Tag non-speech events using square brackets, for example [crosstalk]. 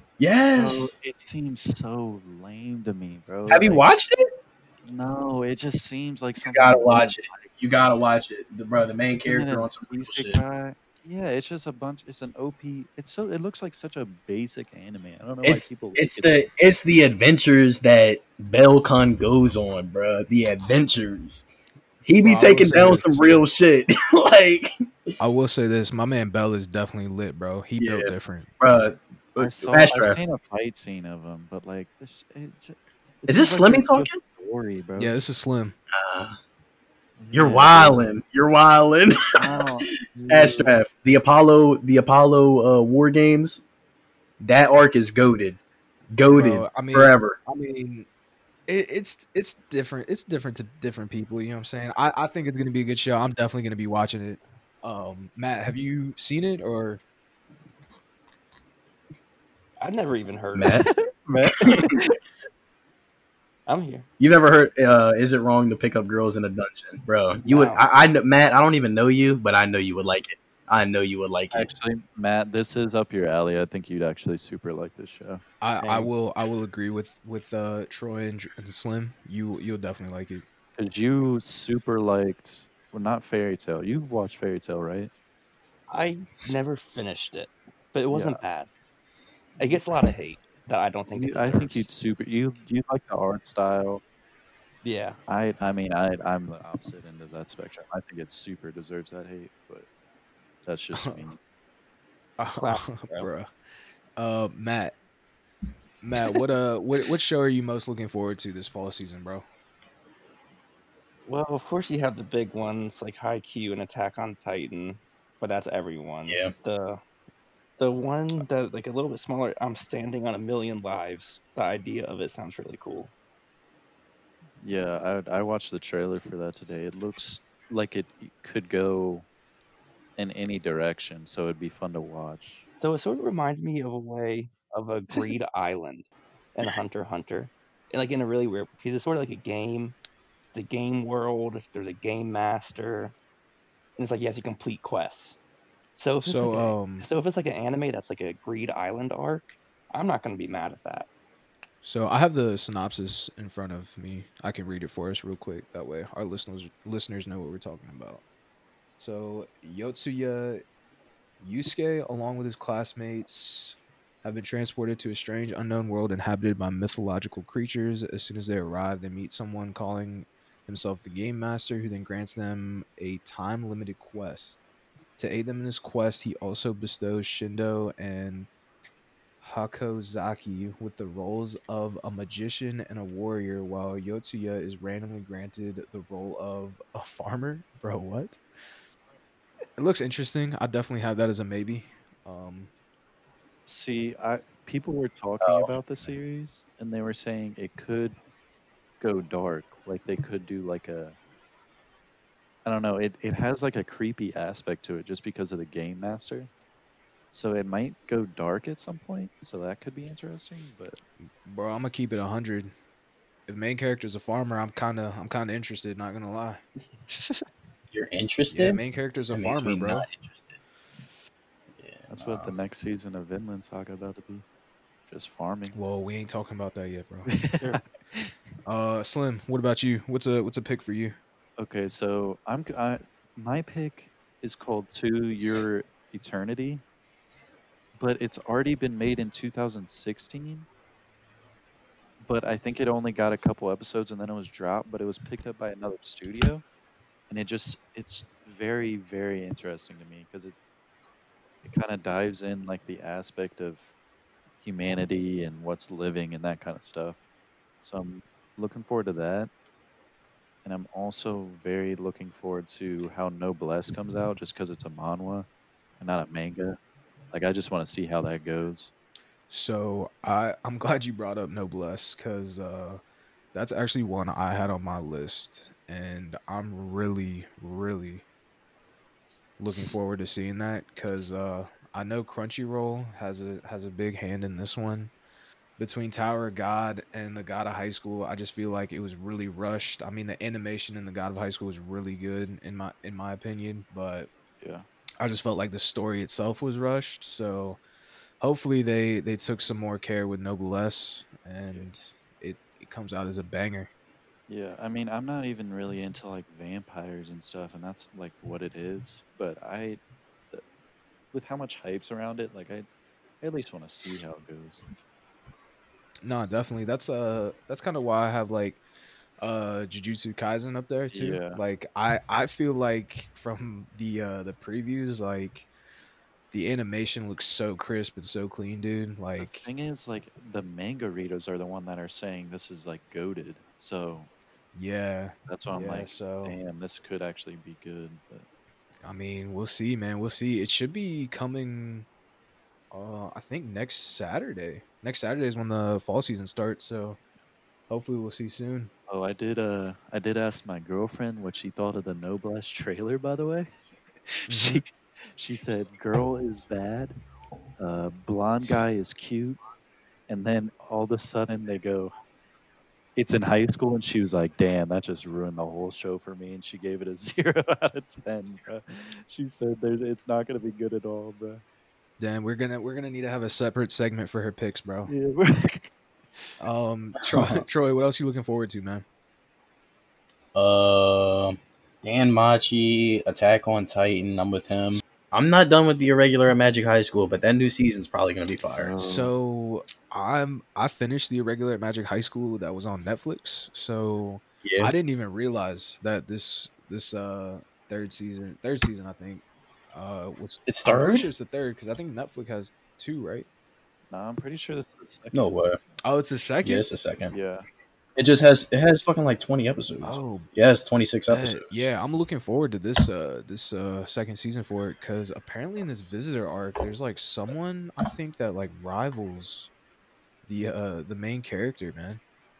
Yes. it seems so lame to me, bro. Have you Like, watched it? No, it just seems like You gotta really, watch it. You gotta watch it. The bro, the main character on some real shit. guy? Yeah, it's just a bunch. It's an OP. It's so. It looks like such a basic anime. I don't know It's why people. it's like it the it's the adventures that Belcon goes on, bro. The adventures. He be Bro, I will taking down this. some real shit. [laughs] like, I will say this: my man Bell is definitely lit, bro. He built different. bro. I saw. I've Track. seen a fight scene of him, but like this. It, ju- it Is this seems like Slimmy talking? Story, bro. Yeah, this is Slim. Uh, you're Yeah, wildin'. You're wildin'. [laughs] Oh, [laughs] Fast The Apollo, the Apollo uh, War Games. That arc is goaded, goaded Bro, I mean, forever. I mean, it, it's it's different. It's different to different people. You know what I'm saying? I, I think it's gonna be a good show. I'm definitely gonna be watching it. Um, Matt, have you seen it or? I've never even heard of it. [laughs] Matt, I'm here. you've never heard? Uh, is it wrong to pick up girls in a dungeon, bro? You would. I, I, Matt. I don't even know you, but I know you would like it. I know you would like it. Actually, Matt, this is up your alley. I think you'd actually super like this show. I, I will I will agree with with uh, Troy and, and Slim. You you'll definitely like it. Cause you super liked, well, not Fairy Tail. You watched Fairy Tail, right? I never finished it, but it wasn't bad. It gets a lot of hate that I don't think You- it I think you'd super. You you like the art style. Yeah, I I mean I I'm the opposite end of that spectrum. I think it super deserves that hate, but that's just [laughs] me. [laughs] Wow, [laughs] bro. Bruh. Uh, Matt. Matt, what uh, what what show are you most looking forward to this fall season, bro? Well, of course you have the big ones like Haikyuu and Attack on Titan, but that's everyone. Yeah. The the one that like a little bit smaller, I'm standing on a million lives. The idea of it sounds really cool. Yeah, I I watched the trailer for that today. It looks like it could go in any direction, so it'd be fun to watch. So it sort of reminds me of a way of a Greed [laughs] Island and Hunter Hunter, and like in a really weird because it's sort of like a game. It's a game world. There's a game master, and it's like you have to complete quests. So if it's So like a, um, so if it's like an anime that's like a Greed Island arc, I'm not gonna be mad at that. so I have the synopsis in front of me. I can read it for us real quick. That way, our listeners listeners know what we're talking about. So Yotsuya Yusuke, along with his classmates, have been transported to a strange unknown world inhabited by mythological creatures. As soon as they arrive, they meet someone calling himself the Game Master, who then grants them a time limited quest. To aid them in his quest, he also bestows Shindo and Hakozaki with the roles of a magician and a warrior, while Yotsuya is randomly granted the role of a farmer. [laughs] Bro, what? It looks interesting. I definitely have that as a maybe. Um, See, I people were talking Oh. about the series and they were saying it could go dark. Like they could do like a I don't know, it, it has like a creepy aspect to it just because of the game master. So it might go dark at some point, so that could be interesting, but bro, I'm gonna keep it hundred. If the main character is a farmer, I'm kind of I'm kind of interested. Not gonna lie. [laughs] You're Yeah, interested? main character's a That farmer, bro. not interested. Yeah, that's what the next season of Vinland Saga about to be. Just farming. Whoa, we ain't talking about that yet, bro. [laughs] Uh, Slim, what about you? What's a what's a pick for you? Okay, so I'm I, my pick is called To Your Eternity, but it's already been made in 2016. But I think it only got a couple episodes and then it was dropped. But it was picked up by another studio, and it just it's very very interesting to me because it it kind of dives in like the aspect of humanity and what's living and that kind of stuff. So I'm looking forward to that. And I'm also very looking forward to how Noblesse comes out just because it's a manhwa and not a manga. Like, I just want to see how that goes. So I I'm glad you brought up Noblesse because uh, that's actually one I had on my list, and I'm really really looking forward to seeing that because uh, I know Crunchyroll has a has a big hand in this one. Between Tower of God and the God of High School, I just feel like it was really rushed. I mean, the animation in the God of High School was really good in my in my opinion, but Yeah. I just felt like the story itself was rushed. So hopefully they they took some more care with Noblesse and it it comes out as a banger. Yeah, I mean, I'm not even really into like vampires and stuff, and that's like what it is. But I, with how much hype's around it, like I, I at least want to see how it goes. No, definitely. That's uh that's kind of why I have like uh Jujutsu Kaisen up there too. Yeah. Like I I feel like from the uh the previews like the animation looks so crisp and so clean, dude. The Like thing is, like the manga readers are the one that are saying this is like goaded, so yeah. that's why I'm Yeah, like, so- damn, this could actually be good. But I mean, we'll see, man. We'll see. It should be coming uh I think next Saturday. Next Saturday is when the fall season starts, so hopefully we'll see soon. oh, I did uh, I did ask my girlfriend what she thought of the Noblesse trailer. By the way, [laughs] she she said, "Girl is bad, uh, blonde guy is cute," and then all of a sudden they go, "It's in high school," and she was like, "Damn, that just ruined the whole show for me." And she gave it a [laughs] zero out of ten. Bro. She said, "There's, it's not gonna be good at all, bro." Then we're gonna we're gonna need to have a separate segment for her picks, bro. Yeah. [laughs] Um Troy, [laughs] Troy, what else you looking forward to, man? Uh, Dan Machi, Attack on Titan. I'm with him. I'm not done with the irregular at Magic High School, but that new season's probably gonna be fire. Oh. So I'm I finished the irregular at Magic High School that was on Netflix. So Yeah, I didn't even realize that this this uh third season third season I think uh was it's I'm pretty third. sure it's the third because I think Netflix has two, right? Nah, I'm pretty sure this is the second. No way. Oh, it's the second. Yeah, it's the second. Yeah. It just has it has fucking like 20 episodes. Oh, Yeah, it's 26 bet. episodes. yeah. I'm looking forward to this uh this uh second season for it because apparently in this visitor arc there's like someone I think that like rivals the uh the main character, man.